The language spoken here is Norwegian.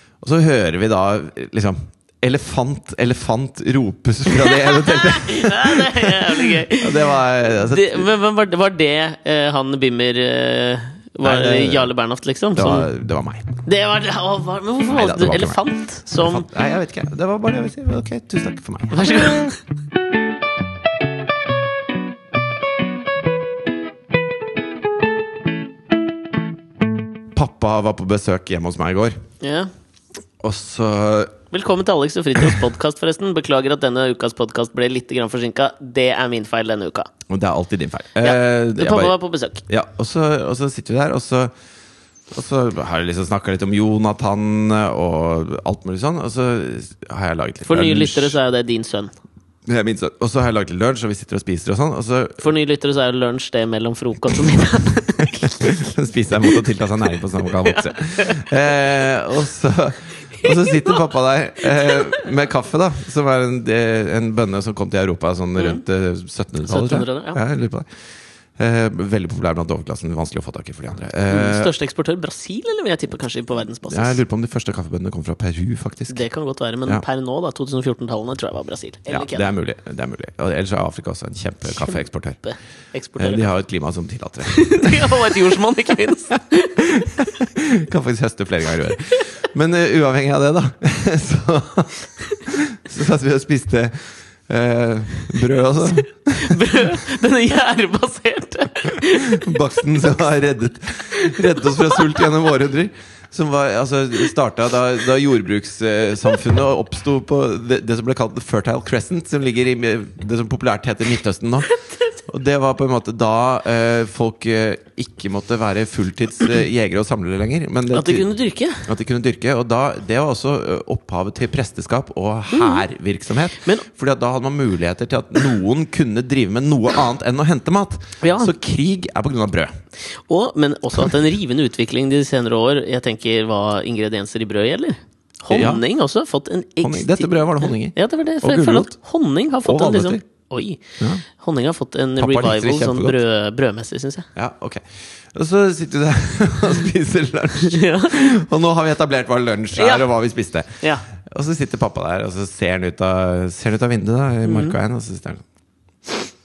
Og så hører vi da liksom Elefant, elefant ropes fra det ene teltet. ja, det er jævlig gøy. Og Det var altså, Det, men, men var, var det eh, han Bimmer eh, var Nei, det- Jarle Bernhoft, liksom? det, Som, var, det var meg. det var, å, hva- men hvorfor Nei, da, valgte det du var ikke meg. elefant som Elefant. Nei, jeg vet ikke. Det var bare det jeg ville si. Ok, tusen takk for meg. Vær så god. Pappa var på besøk hjemme hos meg i går, Ja. og så Velkommen til Alex og Fritjofs podkast, forresten. Beklager at denne ukas podkast ble litt forsinka. Det er min feil denne uka. Og det er alltid din feil. Ja. Eh, Du, jeg pappa bare- var på besøk. Ja, og så, og så sitter vi der, og så, og så har jeg liksom snakka litt om Jonathan og alt mulig sånn. Og så har jeg laget litt For nye lunsj. lyttere så er jo det din sønn. Jeg minnes det. Og så har jeg laget litt lunsj, og vi sitter og spiser og sånn. Og så For nye lyttere så er jo lunsj det mellom frokost og middag. spiser jeg mot å tilta seg næring på sånn at man kan vokse. Eh, og, så, og så sitter pappa der eh, med kaffe, da. Som er en, eh, en bønne som kom til Europa sånn rundt eh, 1700-tallet. tror jeg. 1700, Mm. ja. Ja, jeg lurer på det. Eh, veldig populær blant overklassen. Vanskelig å få tak i for de andre. Eh, Største eksportør Brasil, eller vil jeg tippe kanskje på verdensbasis? Jeg lurer på om de første kaffebønnene kom fra Peru, faktisk. Det kan godt være, men Ja. per nå, da, 2014-tallene, tror jeg var Brasil. Ja, Eller det er mulig. Det er mulig. Og ellers er Afrika også en kjempekaffeeksportør. Eh, Kjempeeksportører. De har jo et klima som tillater det. Og et jordsmonn, ikke minst! Kan faktisk høste flere ganger i året. Men eh, uavhengig av det, da, så, så satt vi og spiste eh, brød og sånn. Brød, Denne gjærbaserte. Baksten som har reddet, reddet oss fra sult gjennom århundrer. Som var, altså, starta da, da jordbrukssamfunnet oppsto på det, det som ble kalt The Fertile Crescent, som ligger i det som populært heter Midtøsten nå. Og det var på en måte da eh, folk eh, ikke måtte være fulltids eh, jegere og samlere lenger. Men det, At de kunne dyrke. at de kunne dyrke. Og da, det var også ø, opphavet til presteskap og hærvirksomhet. Mm. Men- Fordi at da hadde man muligheter til at noen kunne drive med noe annet enn å hente mat. Ja. Så krig er på grunn av brød. Og, men også at en rivende utvikling de senere år Jeg tenker hva ingredienser i brød gjelder. Honning også. har Fått en Honning. Dette brødet var det honning i. Ja, det var det. For Og jeg føler at gulrot. honning har fått Og en liksom, valnøtter. Oi. Honning har fått en Pappa likte det revival sånn kjempegodt. brød, brødmessig, syns jeg. Ja, ok Og så sitter du der og spiser lunsj. Ja. Og nå har vi etablert hva lunsj er, Ja. og hva vi spiste. Ja. Og så sitter pappa der, og så ser han ut av, ser han ut av vinduet da, i marka igjen, og så sitter han sånn